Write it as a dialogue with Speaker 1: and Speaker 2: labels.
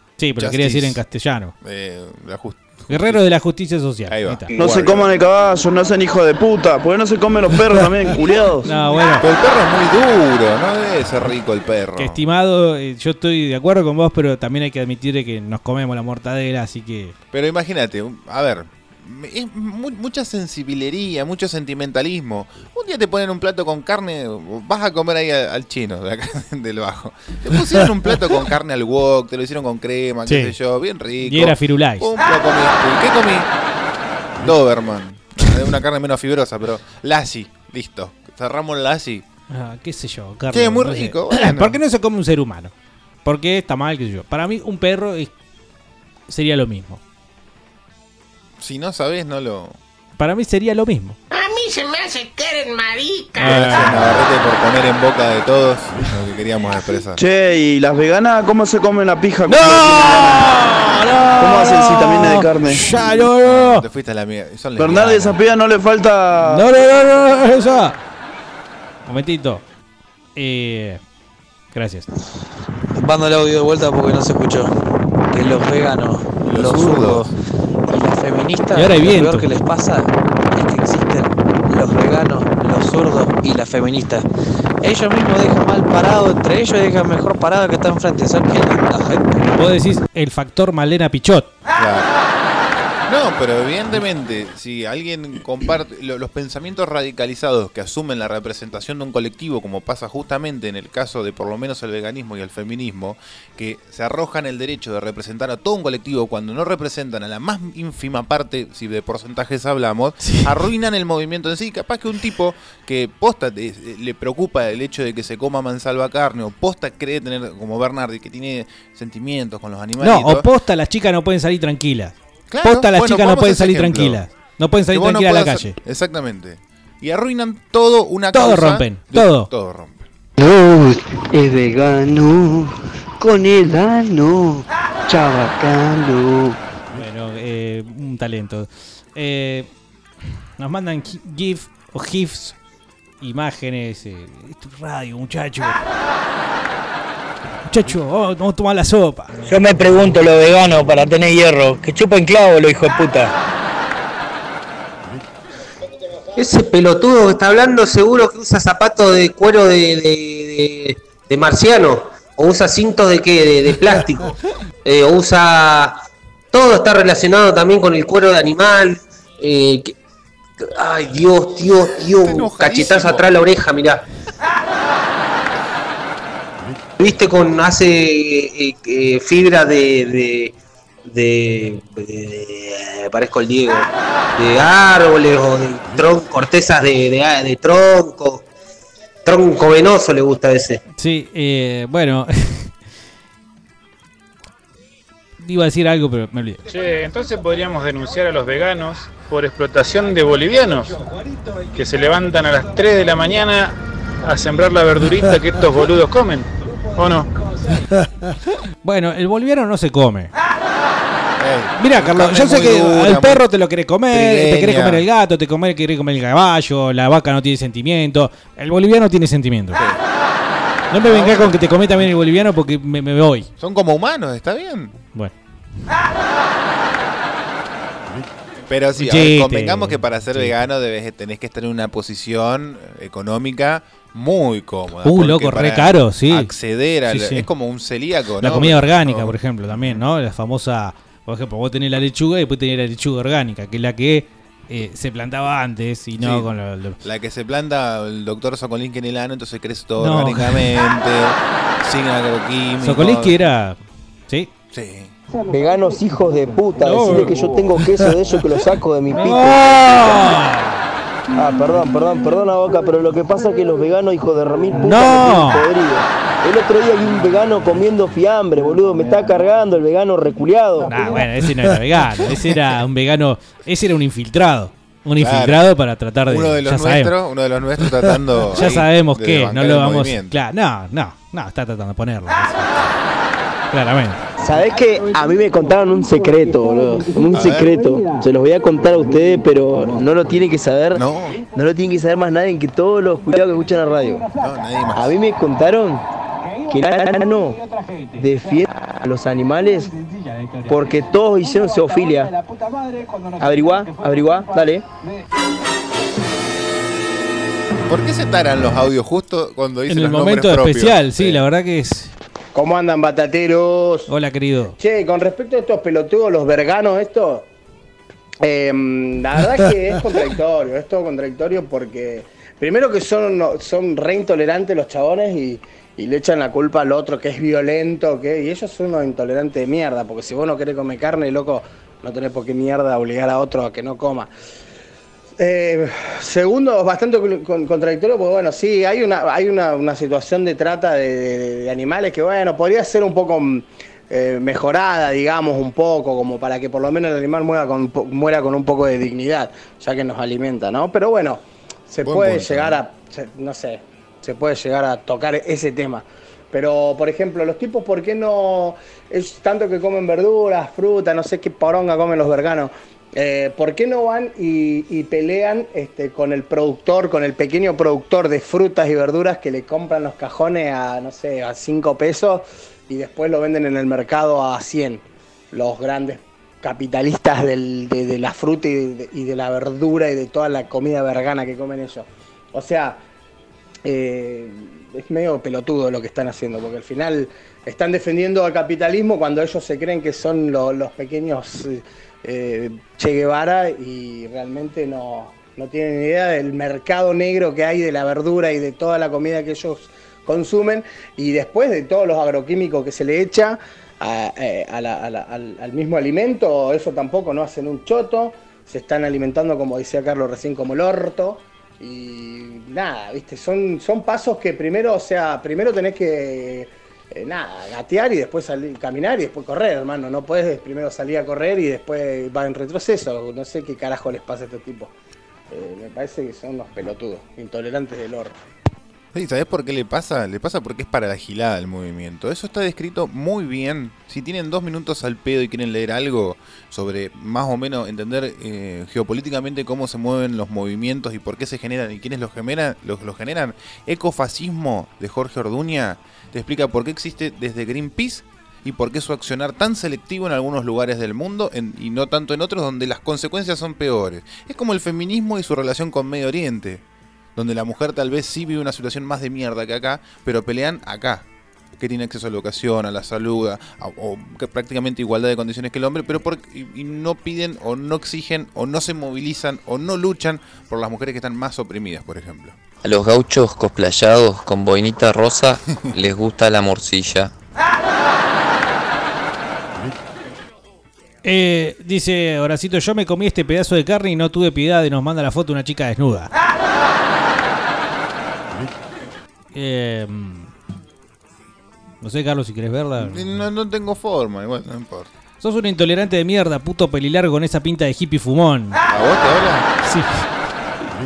Speaker 1: sí pero quería decir en castellano
Speaker 2: Eh, la just-
Speaker 1: guerreros de la justicia social
Speaker 2: Ahí va.
Speaker 3: No se coman el caballo, no sean hijos de puta. porque no se comen los perros también, culiados?
Speaker 1: no bueno
Speaker 2: Pero el perro es muy duro, no debe ser rico el perro.
Speaker 1: que estimado yo estoy de acuerdo con vos pero también hay que admitir que nos comemos la mortadela así que
Speaker 2: Pero imagínate, a ver, es mu- mucha sensibilería, mucho sentimentalismo. Un día te ponen un plato con carne, vas a comer ahí al, al chino de acá del bajo. Te pusieron un plato con carne al wok, te lo hicieron con crema, qué sé yo, bien rico.
Speaker 1: Y era firulais.
Speaker 2: Pum. ¿Y qué comí? Doberman. Una carne menos fibrosa, pero Lassi, listo. Cerramos Lassi.
Speaker 1: Ah, qué sé yo, Carlos.
Speaker 2: Sí, muy
Speaker 1: no
Speaker 2: rico, bueno.
Speaker 1: ¿Por qué no se come un ser humano? Porque está mal, qué sé yo. Para mí, un perro es- sería lo mismo.
Speaker 2: Si no sabes, no lo.
Speaker 1: Para mí sería lo mismo.
Speaker 4: A mí se me hace que eres marica.
Speaker 2: Gracias, Navarrete, por poner en boca de todos lo que queríamos expresar.
Speaker 3: Che, ¿y las veganas cómo se comen la pija?
Speaker 1: ¡No!
Speaker 3: ¿Cómo hacen si también es de carne?
Speaker 1: Ya, no, no.
Speaker 2: Te fuiste a la mierda. Son
Speaker 3: Bernardo, esa piba no le falta.
Speaker 1: No, no, no, no, eso. Momentito. Eh, gracias.
Speaker 5: Mando el audio de vuelta porque no se escuchó. Que los veganos, los, zurdos y las feministas,
Speaker 1: Y ahora hay
Speaker 5: lo
Speaker 1: viento.
Speaker 5: peor que les pasa es que existen los veganos, los zurdos y las feministas. Ellos mismos dejan mal parado, entre ellos dejan mejor parado que está enfrente. Son genios la gente.
Speaker 1: Vos decís el factor Malena Pichot.
Speaker 2: No, pero evidentemente, si alguien comparte lo- los pensamientos radicalizados que asumen la representación de un colectivo, como pasa justamente en el caso de por lo menos el veganismo y el feminismo, que se arrojan el derecho de representar a todo un colectivo cuando no representan a la más ínfima parte, si de porcentajes hablamos, arruinan el movimiento en sí. Capaz que un tipo que posta te- le preocupa el hecho de que se coma mansalva carne, o posta cree tener, como Bernardi, que tiene sentimientos con los
Speaker 1: No,
Speaker 2: animalitos.
Speaker 1: o posta las chicas no pueden salir tranquilas.
Speaker 2: Claro,
Speaker 1: posta las
Speaker 2: bueno,
Speaker 1: chicas no pueden salir
Speaker 2: ejemplo.
Speaker 1: tranquilas. No pueden salir
Speaker 2: no
Speaker 1: tranquilas a la calle.
Speaker 2: hacer- Exactamente. Y arruinan todo una
Speaker 1: Todo
Speaker 2: causa
Speaker 1: rompen,
Speaker 2: de-
Speaker 1: todo.
Speaker 2: Todo rompen.
Speaker 6: Luz es vegano con el ano chabacano.
Speaker 1: Bueno, eh, un talento. Eh, nos mandan gi- GIF o GIFs, imágenes. Eh, esto es radio, muchacho. Muchacho, oh, vamos a tomar la sopa.
Speaker 7: Yo me pregunto lo vegano para tener hierro, que chupen clavo lo hijo de puta.
Speaker 8: Ese pelotudo que está hablando seguro que usa zapatos de cuero de, de, de- de marciano. O usa cintos de qué, de, de plástico. Eh, o usa... Todo está relacionado también con el cuero de animal. eh, que- Ay, Dios, Dios, Dios. Un cachetazo atrás de la oreja, mirá. Viste con hace eh, eh, fibra de, de, de, de- parezco el Diego de árboles o de tron, cortezas de, de, de tronco tronco venoso le gusta ese
Speaker 1: Sí, eh, bueno. Iba a decir algo, pero me olvidé.
Speaker 9: Che, entonces podríamos denunciar a los veganos por explotación de bolivianos que se levantan a las 3 de la mañana a sembrar la verdurita que estos boludos comen, ¿o no?
Speaker 1: Bueno, el boliviano no se come. Mira, Carlos, yo sé que
Speaker 2: dura, muy
Speaker 1: perro te lo querés comer, te querés
Speaker 2: trigueña.
Speaker 1: comer el gato, te comer, querés comer el caballo, la vaca no tiene sentimiento. El boliviano tiene sentimiento. No me vengas con que te comé también el boliviano porque me, me voy.
Speaker 2: Son como humanos, ¿está bien?
Speaker 1: Bueno.
Speaker 2: Pero sí, a
Speaker 1: Chiste.
Speaker 2: ver, convengamos que para ser
Speaker 1: Sí.
Speaker 2: vegano debes, tenés que estar en una posición económica muy cómoda.
Speaker 1: Uh, loco, re caro, sí.
Speaker 2: Acceder a
Speaker 1: Sí,
Speaker 2: la-
Speaker 1: sí.
Speaker 2: Es como un celíaco,
Speaker 1: La
Speaker 2: ¿no?
Speaker 1: comida orgánica,
Speaker 2: No.
Speaker 1: por ejemplo, también, ¿no? La famosa, por ejemplo, vos tenés la lechuga y después tenés la lechuga orgánica, que es la que eh, se plantaba antes y no
Speaker 2: Sí.
Speaker 1: con lo, lo-
Speaker 2: La que se planta el doctor Sokolinski en el ano, entonces crece todo
Speaker 1: No.
Speaker 2: orgánicamente, sin agroquímicos.
Speaker 1: Sokolinski era... ¿Sí?
Speaker 2: Sí.
Speaker 10: Veganos hijos de puta,
Speaker 1: No.
Speaker 10: decirle que yo tengo queso de ellos que lo saco de mi pito. Ah, perdón, perdón, perdona Boca, pero lo que pasa es que los veganos hijos de remil puta
Speaker 1: No.
Speaker 10: me. El otro día vi un vegano comiendo fiambre, boludo, me está cargando el vegano reculeado.
Speaker 1: Ah, bueno, ese no era vegano, ese era un vegano, ese era un infiltrado. Un
Speaker 2: Claro.
Speaker 1: infiltrado para tratar de...
Speaker 2: Uno de los nuestros, uno de los nuestros tratando
Speaker 1: Ya
Speaker 2: ahí
Speaker 1: sabemos que, no lo vamos... Claro, no, no, no, está tratando de ponerlo. Claramente.
Speaker 10: ¿Sabés que A mí me contaron un secreto, boludo. Un
Speaker 1: A ver.
Speaker 10: secreto. Se los voy a contar a ustedes, pero no lo tiene que saber. No. No lo tiene que saber más nadie que todos los cuidados que escuchan la radio. A mí me contaron que el no defiende a los animales porque todos hicieron zoofilia. Averiguá, averiguá, dale.
Speaker 2: ¿Por qué se taran los audios justo cuando dicen
Speaker 1: En el
Speaker 2: los
Speaker 1: momento
Speaker 2: propios?
Speaker 1: especial, sí, la verdad que es...
Speaker 10: ¿Cómo andan, batateros?
Speaker 1: Hola, querido.
Speaker 10: Che, con respecto a estos pelotudos, los verganos estos,
Speaker 11: Eh, la verdad que es contradictorio, es todo contradictorio porque primero que son, son re intolerantes los chabones y, y le echan la culpa al otro que es violento, que, y ellos son unos intolerantes de mierda, porque si vos no querés comer carne, loco, no tenés por qué mierda obligar a otro a que no coma. Eh, segundo, bastante con- contradictorio, porque bueno, sí, hay una, hay una, una situación de trata de, de- de animales que bueno, podría ser un poco mm, eh, mejorada, digamos, un poco, como para que por lo menos el animal muera con, muera con un poco de dignidad, ya que nos alimenta, ¿no? Pero bueno, se
Speaker 2: Buen
Speaker 11: puede
Speaker 2: punto,
Speaker 11: llegar a, se- no sé, se puede llegar a tocar ese tema. Pero, por ejemplo, los tipos, ¿por qué no? Es tanto que comen verduras, fruta, no sé qué poronga comen los veganos. Eh, ¿Por qué no van y, pelean este, con el productor, con el pequeño productor de frutas y verduras que le compran los cajones a, no sé, a 5 pesos y después lo venden en el mercado a 100? Los grandes capitalistas de, la fruta y de, la verdura y de toda la comida vegana que comen ellos. O sea, eh, es medio pelotudo lo que están haciendo, porque al final están defendiendo al capitalismo cuando ellos se creen que son lo- los pequeños eh, eh, Che Guevara y realmente no, no tienen idea del mercado negro que hay de la verdura y de toda la comida que ellos consumen. Y después de todos los agroquímicos que se le echa eh, al mismo alimento, eso tampoco no hacen un choto, se están alimentando como decía Carlos recién como el orto. Y nada, viste, son, son pasos que primero, o sea, primero tenés que eh, nada, gatear y después salir, caminar y después correr, hermano. No puedes primero salir a correr y después va en retroceso. No sé qué carajo les pasa a este tipo. Eh, me parece que son unos pelotudos, intolerantes del oro.
Speaker 2: Sí, ¿Sabés por qué le pasa? Le pasa porque es para la gilada el movimiento. Eso está descrito muy bien. Si tienen dos minutos al pedo y quieren leer algo sobre más o menos entender eh, geopolíticamente cómo se mueven los movimientos y por qué se generan y quiénes los generan, los, generan, Ecofascismo de Jorge Orduña te explica por qué existe desde Greenpeace y por qué su accionar tan selectivo en algunos lugares del mundo y no tanto en otros donde las consecuencias son peores. Es como el feminismo y su relación con Medio Oriente donde la mujer tal vez sí vive una situación más de mierda que acá, pero pelean acá, que tiene acceso a la educación, a la salud, a- a- o que prácticamente igualdad de condiciones que el hombre, pero por- y, y no piden o no exigen o no se movilizan o no luchan por las mujeres que están más oprimidas, por ejemplo.
Speaker 4: A los gauchos cosplayados con boinita rosa les gusta la morcilla.
Speaker 1: Eh, dice Horacito, yo me comí este pedazo de carne y no tuve piedad y nos manda la foto una chica desnuda. Eh, no sé, Carlos, si querés verla.
Speaker 2: No, no tengo forma, igual, no importa.
Speaker 1: Sos un intolerante de mierda, puto pelilargo con esa pinta de hippie fumón.
Speaker 2: ¿A vos te habla?
Speaker 1: Sí.